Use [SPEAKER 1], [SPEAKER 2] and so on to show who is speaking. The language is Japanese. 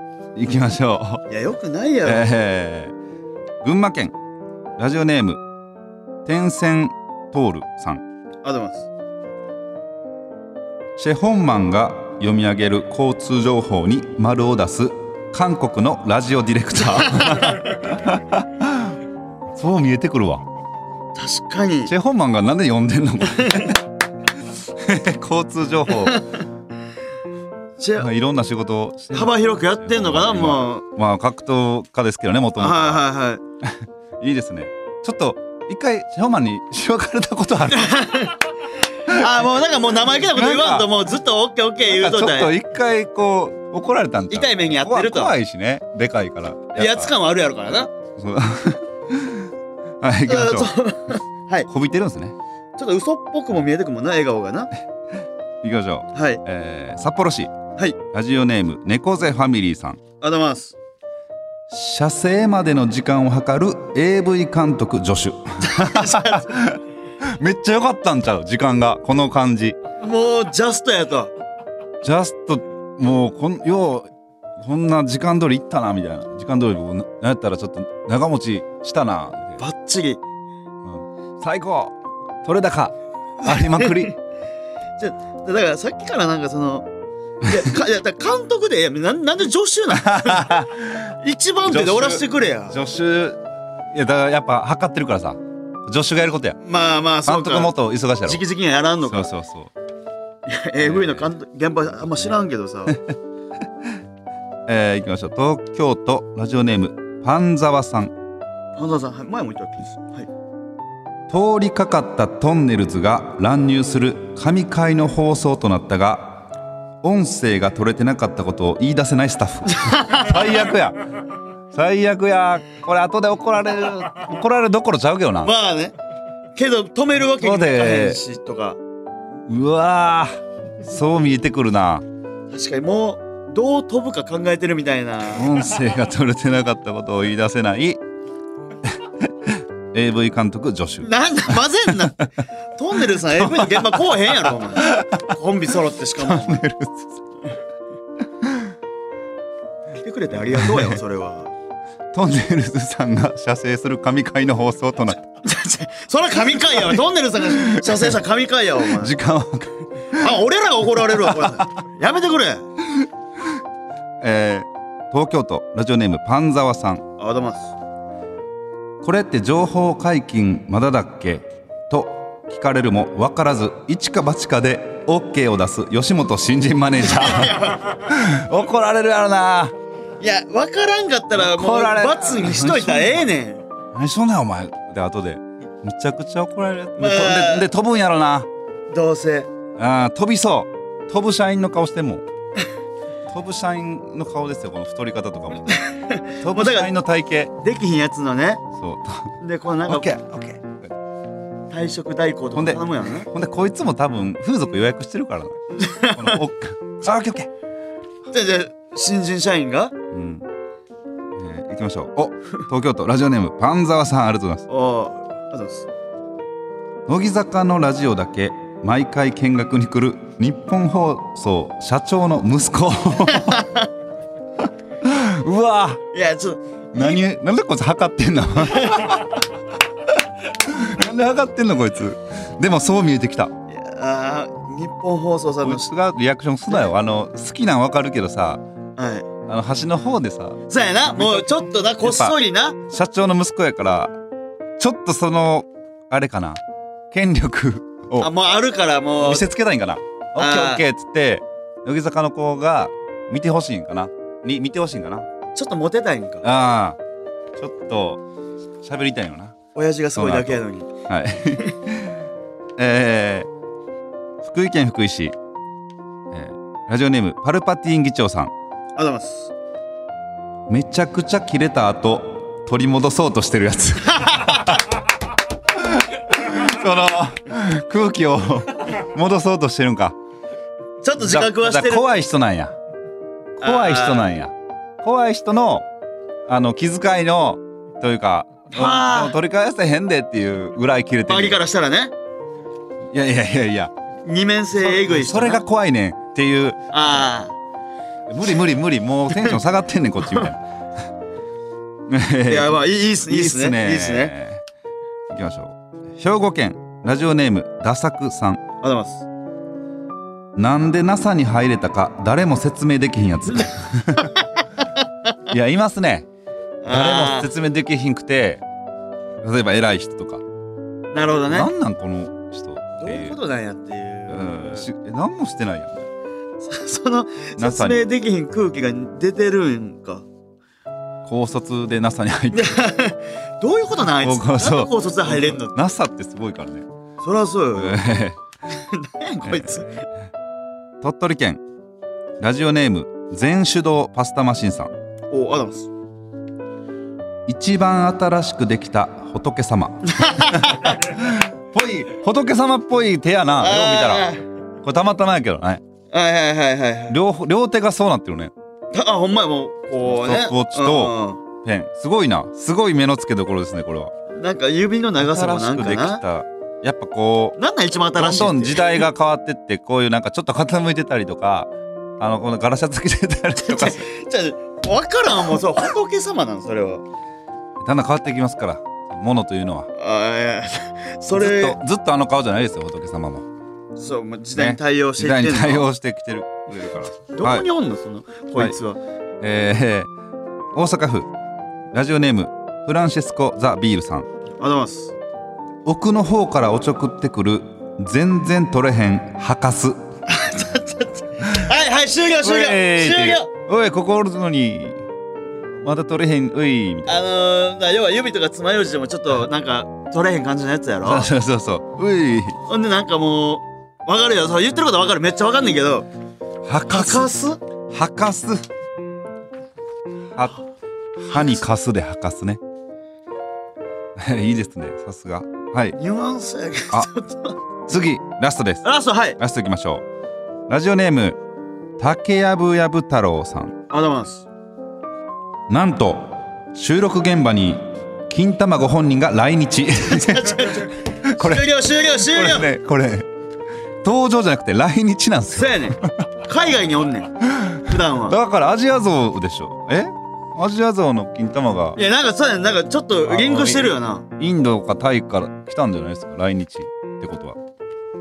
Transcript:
[SPEAKER 1] 行きましょう
[SPEAKER 2] いや、よくないやろ。
[SPEAKER 1] えー群馬県ラジオネーム天線トールさん
[SPEAKER 2] ありがとうございます。
[SPEAKER 1] シェホンマンが読み上げる交通情報に丸を出す韓国のラジオディレクター そう見えてくるわ
[SPEAKER 2] 確かに
[SPEAKER 1] シェホンマンがなんで読んでんのこれ 交通情報
[SPEAKER 2] チ
[SPEAKER 1] まあ
[SPEAKER 2] ェ
[SPEAKER 1] いろんな仕事をしてる
[SPEAKER 2] 幅広くやってんのかなもう
[SPEAKER 1] まあ格闘家ですけどね元々
[SPEAKER 2] はいはいはい
[SPEAKER 1] いいですねちょっと一回シェホンマンにしばかれたことある
[SPEAKER 2] あーもうなんかもう生意気なこと言わん
[SPEAKER 1] なんか
[SPEAKER 2] ともうずっとオッケーオッケー 言
[SPEAKER 1] なん
[SPEAKER 2] う
[SPEAKER 1] かちょ
[SPEAKER 2] とっ
[SPEAKER 1] っと
[SPEAKER 2] たい
[SPEAKER 1] 一回こう怒られたんちゃう
[SPEAKER 2] 痛い目に遭ってると
[SPEAKER 1] 怖い怖いしねでかいから
[SPEAKER 2] やつ
[SPEAKER 1] か
[SPEAKER 2] 感はあるやろからな
[SPEAKER 1] はい行きましょ
[SPEAKER 2] うんそう はいち
[SPEAKER 1] うこびてるんですね
[SPEAKER 2] ょっと嘘っぽくも見えてくもんな笑顔がな
[SPEAKER 1] 行きましょう、
[SPEAKER 2] はい
[SPEAKER 1] えー、札幌市
[SPEAKER 2] はい
[SPEAKER 1] ラジオネーム猫背ファミリーさん
[SPEAKER 2] あざます
[SPEAKER 1] 射精までの時間を測る AV 監督助手 めっちゃ良かったんちゃう時間がこの感じ
[SPEAKER 2] もうジャストやと
[SPEAKER 1] ジャストもうこんようこんな時間通り行ったなみたいな時間通り僕なんやったらちょっと長持ちしたな
[SPEAKER 2] バッチリ
[SPEAKER 1] 最高取れ高ありまく り
[SPEAKER 2] だからさっきからなんかそのいやかいやだから監督でええやんなんなんで助手なん 一番手でおらしてくれや
[SPEAKER 1] 助手いやだからやっぱ測ってるからさ助手がやることや
[SPEAKER 2] まあまあそ
[SPEAKER 1] 監
[SPEAKER 2] う
[SPEAKER 1] 督もっ
[SPEAKER 2] か
[SPEAKER 1] と忙しいやろ
[SPEAKER 2] 直々にはやらんの
[SPEAKER 1] そ
[SPEAKER 2] か
[SPEAKER 1] うそうそう
[SPEAKER 2] AV の監督現場あんま知らんけどさ
[SPEAKER 1] えー、いきましょう東京都ラジオネームパンザワさん
[SPEAKER 2] 半沢さんはい前も言ったっけですはい
[SPEAKER 1] 通りかかったトンネルズが乱入する神回の放送となったが音声が取れてなかったことを言い出せないスタッフ最悪や最悪やこれ後で怒られる怒られるどころちゃうけどな
[SPEAKER 2] まあね。けど止めるわけにもいかへんしとか。
[SPEAKER 1] うわーそう見えてくるな
[SPEAKER 2] 確かにもうどう飛ぶか考えてるみたいな。
[SPEAKER 1] 音声が取れてなかったことを言い出せない AV 監督助手
[SPEAKER 2] なんだ混ぜん な。トンネルさん AV の現場来おへんやろお前。コンビ揃ってしかも。来てくれてありがとうやわそれは。
[SPEAKER 1] トンネルズさんが射精する神回の放送となっ
[SPEAKER 2] そら神回やわ。トンネルさんが射精したら神回やわお前
[SPEAKER 1] た。時間を、
[SPEAKER 2] あ俺らが怒られるわこれ。 やめてくれ。ありがと
[SPEAKER 1] えー東京都ラジオネームパンザワさん
[SPEAKER 2] うございます。
[SPEAKER 1] これって情報解禁まだだっけと聞かれるも分からず一か八かで OK を出す吉本新人マネージャー怒られるやろない
[SPEAKER 2] やわからんかったらも
[SPEAKER 1] 怒
[SPEAKER 2] う
[SPEAKER 1] られる
[SPEAKER 2] 罰にしといたらええねん。
[SPEAKER 1] 何しとんねんお前で後でむちゃくちゃ怒られる、で
[SPEAKER 2] まあ
[SPEAKER 1] とでで飛ぶんやろな
[SPEAKER 2] どうせ。
[SPEAKER 1] あー飛びそう飛ぶ社員の顔しても飛ぶ社員の顔ですよこの太り方とかも飛ぶ社員の体型
[SPEAKER 2] できひんやつのね。
[SPEAKER 1] そう
[SPEAKER 2] でこうなん
[SPEAKER 1] オッ
[SPEAKER 2] か
[SPEAKER 1] ケーオッケー
[SPEAKER 2] 退職代行と
[SPEAKER 1] ほん
[SPEAKER 2] か
[SPEAKER 1] で
[SPEAKER 2] 頼むやろね。
[SPEAKER 1] ほんでこいつも多分風俗予約してるからなこのオッケ ーあオッケーオッケー
[SPEAKER 2] でで新人社員が
[SPEAKER 1] うん、えー、行きましょうお東京都ラジオネームパンザワさんありがとうございます
[SPEAKER 2] おーありがとうござい
[SPEAKER 1] 乃木坂のラジオだけ毎回見学に来る日本放送社長の息子 うわぁ
[SPEAKER 2] ます。いやちょっと
[SPEAKER 1] 何なんでこいつ測ってん のなんで測ってんのこいつでもそう見えてきたこ
[SPEAKER 2] いやあー日本放送さんの
[SPEAKER 1] いつがリアクションすなよあの好きなんわかるけどさ
[SPEAKER 2] は
[SPEAKER 1] あの端の方でさ
[SPEAKER 2] い。そうやなもうちょっとなこっそりな。
[SPEAKER 1] 社長の息子やからちょっとそのあれかな権力
[SPEAKER 2] あ
[SPEAKER 1] を
[SPEAKER 2] もうあるからもう
[SPEAKER 1] 見せつけたいんかなオッケーオ
[SPEAKER 2] あー
[SPEAKER 1] ッケーっつって乃木坂の子が見てほしいんかなに見てほしいんかな
[SPEAKER 2] ちょっとモテたいんか
[SPEAKER 1] ああちょっと喋りたいよな
[SPEAKER 2] 親父がすごいだけやのに
[SPEAKER 1] はい えー、福井県福井市、えーラジオネームパルパティーン議長さん
[SPEAKER 2] ありがとうございます
[SPEAKER 1] めちゃくちゃ切れた後取り戻そうとしてるやつ その空気を戻そうとしてるんか
[SPEAKER 2] ちょっと自覚はして
[SPEAKER 1] だだ
[SPEAKER 2] る
[SPEAKER 1] 怖い人なんや怖い人なんや怖い人のあの気遣いのというか
[SPEAKER 2] はあ
[SPEAKER 1] もう取り返せへんでっていうぐらい切れて
[SPEAKER 2] 周
[SPEAKER 1] る
[SPEAKER 2] りからしたらね
[SPEAKER 1] いやいやいやいや
[SPEAKER 2] 二面性えぐい人
[SPEAKER 1] それが怖いねんっていう
[SPEAKER 2] あ
[SPEAKER 1] 無理無理無理もうテンション下がってんねんこっちみたいな
[SPEAKER 2] あいやまあいいいいっすいいっすねいいっすね
[SPEAKER 1] 行きましょう兵庫県ラジオネームダサクさん
[SPEAKER 2] ありがとうございます
[SPEAKER 1] なんで NASA に入れたか誰も説明できひんや ついやいますね誰
[SPEAKER 2] あ
[SPEAKER 1] も説明できひんくて例えば偉い人とか、
[SPEAKER 2] ーなるほどね
[SPEAKER 1] なんなんこの人っ
[SPEAKER 2] どう
[SPEAKER 1] てい
[SPEAKER 2] いううことなんやっていう、
[SPEAKER 1] うん、しえ何もしてないやん
[SPEAKER 2] その
[SPEAKER 1] NASA
[SPEAKER 2] 説
[SPEAKER 1] に
[SPEAKER 2] 明できひん空気が出てるんか
[SPEAKER 1] 高卒で NASA に入って
[SPEAKER 2] どういうことなんあいつ
[SPEAKER 1] 高校そう
[SPEAKER 2] なんで高卒で入れんの
[SPEAKER 1] NASA ってすごいからね
[SPEAKER 2] そりゃそうよ、
[SPEAKER 1] ええ
[SPEAKER 2] 何やんこいつ
[SPEAKER 1] 鳥取県ラジオネーム全手動パスタマシンさん
[SPEAKER 2] おありがとうございま
[SPEAKER 1] 一番新しくできた仏様 ぽい仏様っぽい手やなよう見たら
[SPEAKER 2] すよ
[SPEAKER 1] これたまたまやけどね
[SPEAKER 2] 見たらはいはいはいはいはい
[SPEAKER 1] 両方両手がそうなってるね
[SPEAKER 2] あほんまやもうこうね
[SPEAKER 1] ストップウォッチと
[SPEAKER 2] うん
[SPEAKER 1] ペンすごいなすごい目の付けどころですねこれは
[SPEAKER 2] うんなんか指の長さもなん
[SPEAKER 1] 新しく
[SPEAKER 2] か
[SPEAKER 1] でき
[SPEAKER 2] な
[SPEAKER 1] たやっぱこう
[SPEAKER 2] なんなん一番
[SPEAKER 1] ど
[SPEAKER 2] 新し
[SPEAKER 1] ん
[SPEAKER 2] い
[SPEAKER 1] どん時代
[SPEAKER 2] が
[SPEAKER 1] が変わってってこういうなんかちょっと傾いてたりとかあのこのガラシャつけてたり とか
[SPEAKER 2] じゃあ分からんもうそう仏様なのそれは
[SPEAKER 1] だんだん変わってきますからものというのは
[SPEAKER 2] あいやそ
[SPEAKER 1] ず
[SPEAKER 2] れ
[SPEAKER 1] っとずっとあの顔じゃないですよ仏様も
[SPEAKER 2] そうもう時代に対応して
[SPEAKER 1] 時
[SPEAKER 2] いって
[SPEAKER 1] 代
[SPEAKER 2] ん
[SPEAKER 1] に
[SPEAKER 2] の、
[SPEAKER 1] 対応してきてるくれるから
[SPEAKER 2] ど
[SPEAKER 1] は
[SPEAKER 2] こ
[SPEAKER 1] い
[SPEAKER 2] におんのそのこいつは、
[SPEAKER 1] えー大阪府ラジオネームフランシスコ・ザ・ビールさん
[SPEAKER 2] ありがとうございます
[SPEAKER 1] 奥の方からおちょくってくる全然取れへんはかす
[SPEAKER 2] はいはい終了終了終了
[SPEAKER 1] おいここおるのにまだ取れへんういみたい
[SPEAKER 2] あのー、だ要は指とか爪楊枝でもちょっとなんか取れへん感じのやつやろ
[SPEAKER 1] な そうそうそううい
[SPEAKER 2] ほんでなんかもうわかるよそう言ってることわかるめっちゃわかんねんけど
[SPEAKER 1] はか
[SPEAKER 2] か
[SPEAKER 1] す
[SPEAKER 2] かす
[SPEAKER 1] はかすは歯にかすではかすね いいですねさすがはい
[SPEAKER 2] ニュアンスやけど
[SPEAKER 1] あ
[SPEAKER 2] ちょっと
[SPEAKER 1] 次ラストです
[SPEAKER 2] ラストはいありが
[SPEAKER 1] ラストいきましょうラジオネーム竹やぶやぶ太郎さん
[SPEAKER 2] とうございます
[SPEAKER 1] なんと収録現場に金玉ご本人が来 日これ
[SPEAKER 2] 終了終了終
[SPEAKER 1] これ
[SPEAKER 2] 了
[SPEAKER 1] ねこれ登場じゃなくて来日なんです
[SPEAKER 2] そ
[SPEAKER 1] よ
[SPEAKER 2] うやねん海外におんねん普段は
[SPEAKER 1] だからアジア像でしょえアジア像の金玉が
[SPEAKER 2] いやなんかそうやねんなんかちょっとリンクしてるよな
[SPEAKER 1] インドかタイから来たんじゃないですか来日ってことは